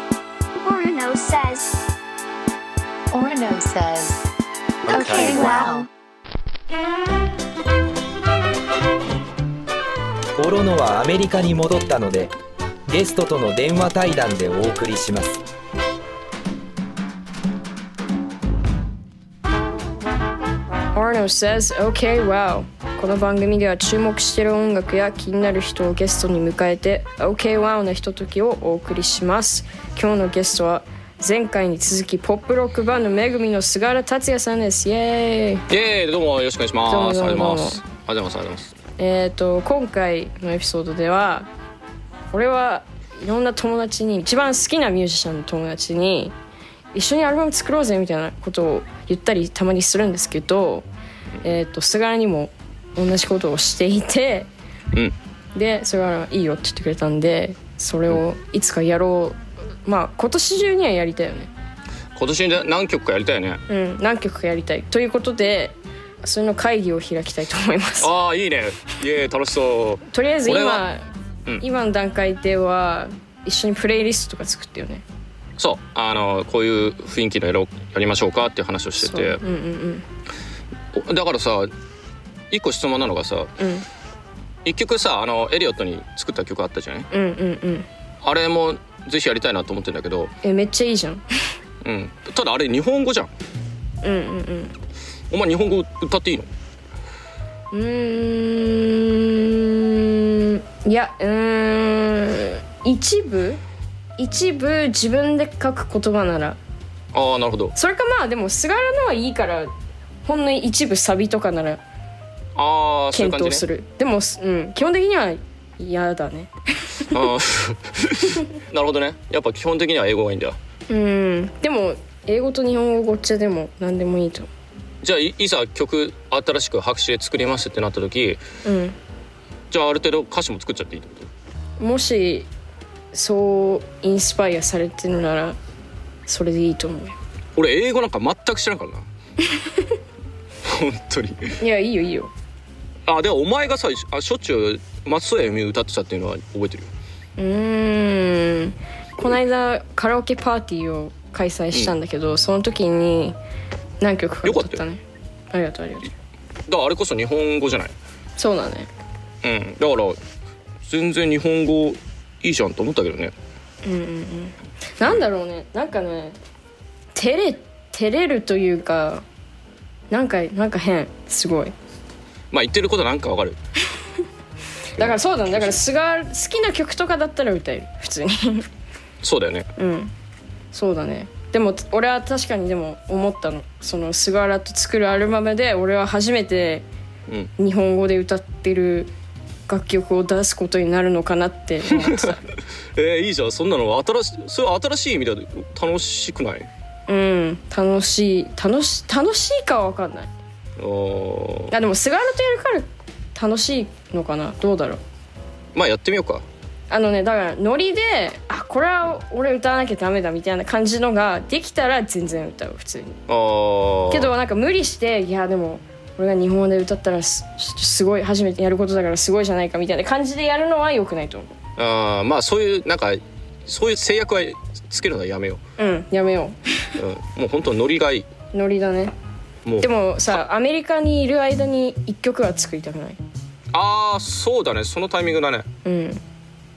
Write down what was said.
Orono says. Orono says. Okay, wow. オロノはアメリカに戻ったのでゲストとの電話対談でお送りしますオーノ says OK wow この番組では注目している音楽や気になる人をゲストに迎えて OK wow なひとときをお送りします今日のゲストは前回に続きポップロックバンドめぐみの菅原達也さんですイエーイイエーイどうもよろしくお願いします。どあうもどうりもどうまもす。ありがとうございます。えっ、と今回のエピソードでは俺はいろんな友達に一番好きなミュージシャンの友達に一緒にアルバム作ろうぜみたいなことを言ったりたまにするんですけど、えっと菅原にも同じことをしていてうん。でそれはいいよって言ってくれたんでそれをいつかやろうまあ今年中にはやりたいよね今年で何曲かやりたいね。うん何曲かやりたいということでそれの会議を開きたいと思いますああいいね。イエーイ楽しそとりあえずこれ今は、うん今の段階では一緒にプレイリストとか作ってよねう。そうあのこういう雰囲気の色やりましょうかっていう話をしてそうてうんうんおだからさ一個質問なのがさうんうん一曲さあのエリオットに作った曲あったじゃないうんうんうんあれもぜひやりたいなと思ってるんだけど、えめっちゃいい じゃんうん、ただあれ日本語じゃんうんうんうんお前日本語歌っていいのうーんいやうーん一部一部自分で書く言葉ならああなるほどそれかまあでも菅原のはいいからほんの一部サビとかならああそういう検感討じすねるでも、うん、基本的には嫌だねあー なるほどねやっぱ基本的には英語がいいんだようんでも英語と日本語ごっちゃでも何でもいいと思じゃあいいざ曲新しく白紙で作りますってなった時う、うん、じゃあある程度歌詞も作っちゃっていいってこともしそうインスパイアされてるならそれでいいと思うよ俺英語なんか全く知ら んからな本当にいやいいよいいよあでもお前がさあしょっちゅう松任谷由実歌ってたっていうのは覚えてるようーんこの間カラオケパーティーを開催したんだけど、その時に何曲か歌ったねありがとうありがとうだからあれこそ日本語じゃないそうだねうんだから全然日本語いいじゃんと思ったけどねなんだろうねなんかね照れ照れるというかなんかなんか変すごいまあ言ってることなんかわかるだからそうだねだから菅好きな曲とかだったら歌える普通にそうだよねうんそうだねでも俺は確かにでも思ったのその菅原と作るアルバムで俺は初めてうん日本語で歌ってる楽曲を出すことになるのかなって思ってたえー、いいじゃんそんなの新しそれ新しい意味で楽しくないうん楽しい楽し楽しいかは分かんないあーあでも菅原とやるから楽しいのかなどうだろうまあやってみようかあのねだからノリであこれは俺歌わなきゃダメだみたいな感じのができたら全然歌う普通にあーけどなんか無理していやでも俺が日本語で歌ったらすすごい初めてやることだからすごいじゃないかみたいな感じでやるのは良くないと思あーまあそういうなんかそういう制約はつけるのはやめよううんやめよう、うん、もう本当ノリがいいうノリだねもうでもさアメリカにいる間に一曲は作りたくないああそうだねそのタイミングだねうん